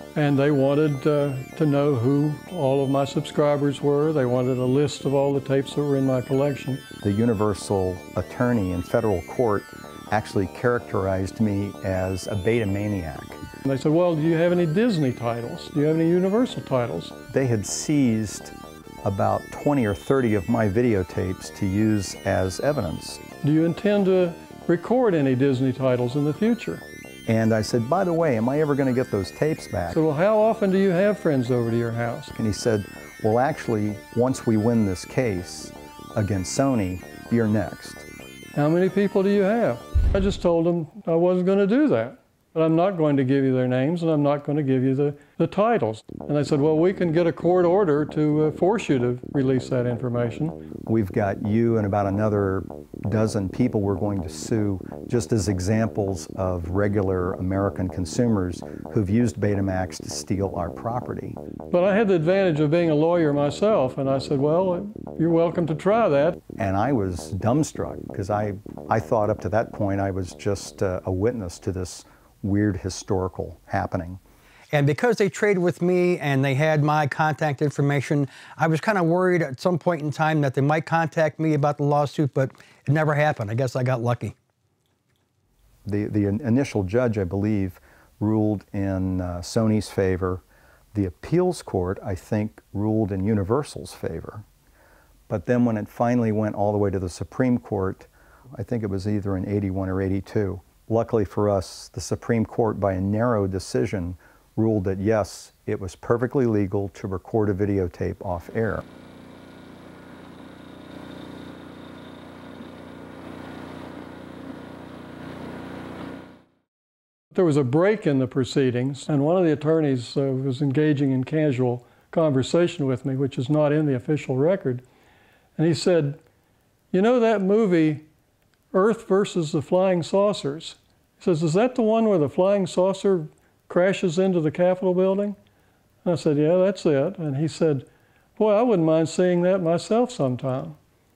And they wanted uh, to know who all of my subscribers were. They wanted a list of all the tapes that were in my collection. The Universal attorney in federal court actually characterized me as a beta maniac. And they said, Well, do you have any Disney titles? Do you have any Universal titles? They had seized about 20 or 30 of my videotapes to use as evidence. Do you intend to record any Disney titles in the future? And I said, by the way, am I ever going to get those tapes back? So, well, how often do you have friends over to your house? And he said, well, actually, once we win this case against Sony, you're next. How many people do you have? I just told them I wasn't going to do that. But I'm not going to give you their names and I'm not going to give you the, the titles. And they said, well, we can get a court order to uh, force you to release that information. We've got you and about another dozen people we're going to sue just as examples of regular American consumers who've used Betamax to steal our property. But I had the advantage of being a lawyer myself, and I said, well, you're welcome to try that. And I was dumbstruck because I, I thought up to that point I was just uh, a witness to this weird historical happening. And because they traded with me and they had my contact information, I was kind of worried at some point in time that they might contact me about the lawsuit, but it never happened. I guess I got lucky. The, the initial judge, I believe, ruled in uh, Sony's favor. The appeals court, I think, ruled in Universal's favor. But then when it finally went all the way to the Supreme Court, I think it was either in 81 or 82, Luckily for us, the Supreme Court, by a narrow decision, ruled that yes, it was perfectly legal to record a videotape off air. There was a break in the proceedings, and one of the attorneys uh, was engaging in casual conversation with me, which is not in the official record. And he said, You know that movie, Earth versus the Flying Saucers? Says, Is that the one where the flying saucer crashes into the Capitol building? And I said, Yeah, that's it. And he said, Boy, I wouldn't mind seeing that myself sometime.